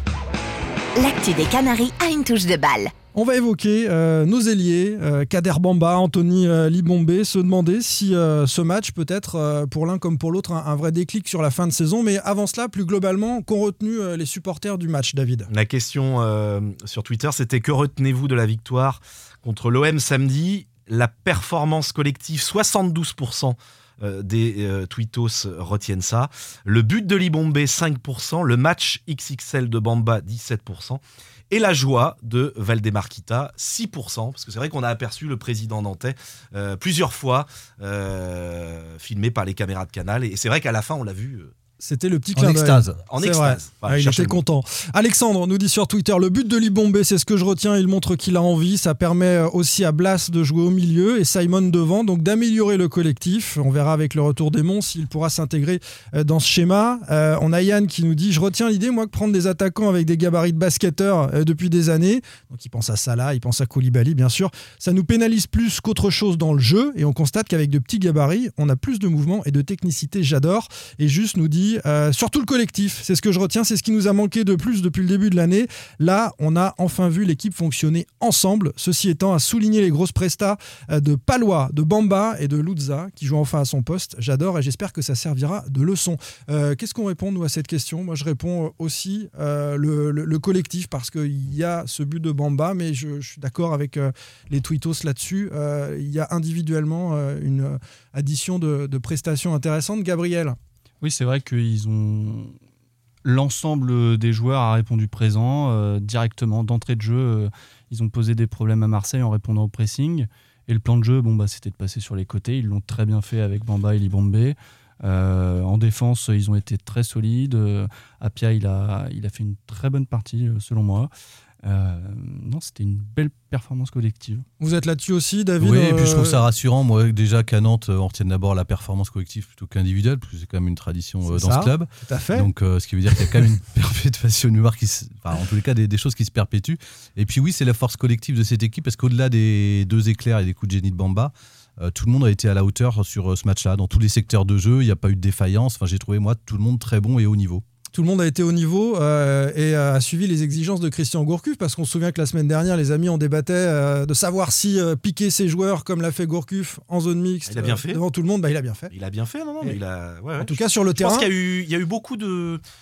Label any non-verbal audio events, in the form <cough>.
L'actu des Canaries a une touche de balle. On va évoquer euh, nos ailiers, euh, Kader Bamba, Anthony euh, Libombé, se demander si ce match peut être pour l'un comme pour l'autre un, vrai déclic sur la fin de saison. Mais avant cela, plus globalement, qu'ont retenu les supporters du match, David? La question sur Twitter, c'était que retenez-vous de la victoire contre l'OM samedi? La performance collective, 72% euh, des euh, tweetos retiennent ça. Le but de Libombé, 5%. Le match XXL de Bamba, 17%. Et la joie de Valdemarquita, 6%, parce que c'est vrai qu'on a aperçu le président nantais euh, plusieurs fois, euh, filmé par les caméras de Canal. Et c'est vrai qu'à la fin, on l'a vu euh, C'était le petit En clin d'œil. extase. en extase. vrai. Ah, il était content. Alexandre nous dit sur Twitter le but de Libombé, c'est ce que je retiens. Il montre qu'il a envie. Ça permet aussi à Blas de jouer au milieu et Simon devant, donc d'améliorer le collectif. On verra avec le retour des Monts s'il pourra s'intégrer euh, dans ce schéma. Euh, on a Yann qui nous dit Je retiens l'idée, moi, que prendre des attaquants avec des gabarits de basketteurs euh, depuis des années, donc il pense à Salah, il pense à Koulibaly, bien sûr, ça nous pénalise plus qu'autre chose dans le jeu. Et on constate qu'avec de petits gabarits, on a plus de mouvement et de technicité. J'adore. Et juste nous dit Euh, surtout le collectif, c'est ce que je retiens, c'est ce qui nous a manqué de plus depuis le début de l'année. Là, on a enfin vu l'équipe fonctionner ensemble. Ceci étant, à souligner les grosses prestats euh, de Palois, de Bamba et de Luzza, qui jouent enfin à son poste. J'adore et j'espère que ça servira de leçon. Euh, Qu'est-ce qu'on répond, nous, à cette question? Moi, je réponds aussi le, le- le collectif, parce qu'il y a ce but de Bamba, mais je, suis d'accord avec les tweetos là-dessus. Il y a individuellement une addition de, de prestations intéressantes. Gabriel? Oui, c'est vrai qu'ils ont. L'ensemble des joueurs a répondu présent euh, directement d'entrée de jeu. euh, ils ont posé des problèmes à Marseille en répondant au pressing. Et le plan de jeu, bon, bah, c'était de passer sur les côtés. Ils l'ont très bien fait avec Bamba et Libombe. Euh, en défense, ils ont été très solides. Euh, Apia, il a, il a fait une très bonne partie, selon moi. Euh, non, c'était une belle performance collective. Vous êtes là-dessus aussi, David Oui, et puis je trouve Euh, ça rassurant, moi, déjà qu'à Nantes, euh, on retienne d'abord la performance collective plutôt qu'individuelle, parce que c'est quand même une tradition euh, dans ça, ce club. Tout à fait. Donc, euh, ce qui veut dire qu'il y a quand même une <laughs> perpétuation qui, se- enfin, en tous les cas, des, des choses qui se perpétuent. Et puis oui, c'est la force collective de cette équipe, parce qu'au-delà des deux éclairs et des coups de génie de Bamba, euh, tout le monde a été à la hauteur sur euh, ce match-là. Dans tous les secteurs de jeu, il n'y a pas eu de défaillance. Enfin, j'ai trouvé moi tout le monde très bon et haut niveau. Tout le monde a été au niveau euh, et a suivi les exigences de Christian Gourcuff parce qu'on se souvient que la semaine dernière, les amis, on débattait euh, de savoir si euh, piquer ses joueurs comme l'a fait Gourcuff en zone mixte Il a bien fait. devant tout le monde, bah, il a bien fait. Il a bien fait, non, non, mais il a. ouais, ouais. En tout cas, sur le Je terrain, pense qu'il y a eu, il y a eu beaucoup de,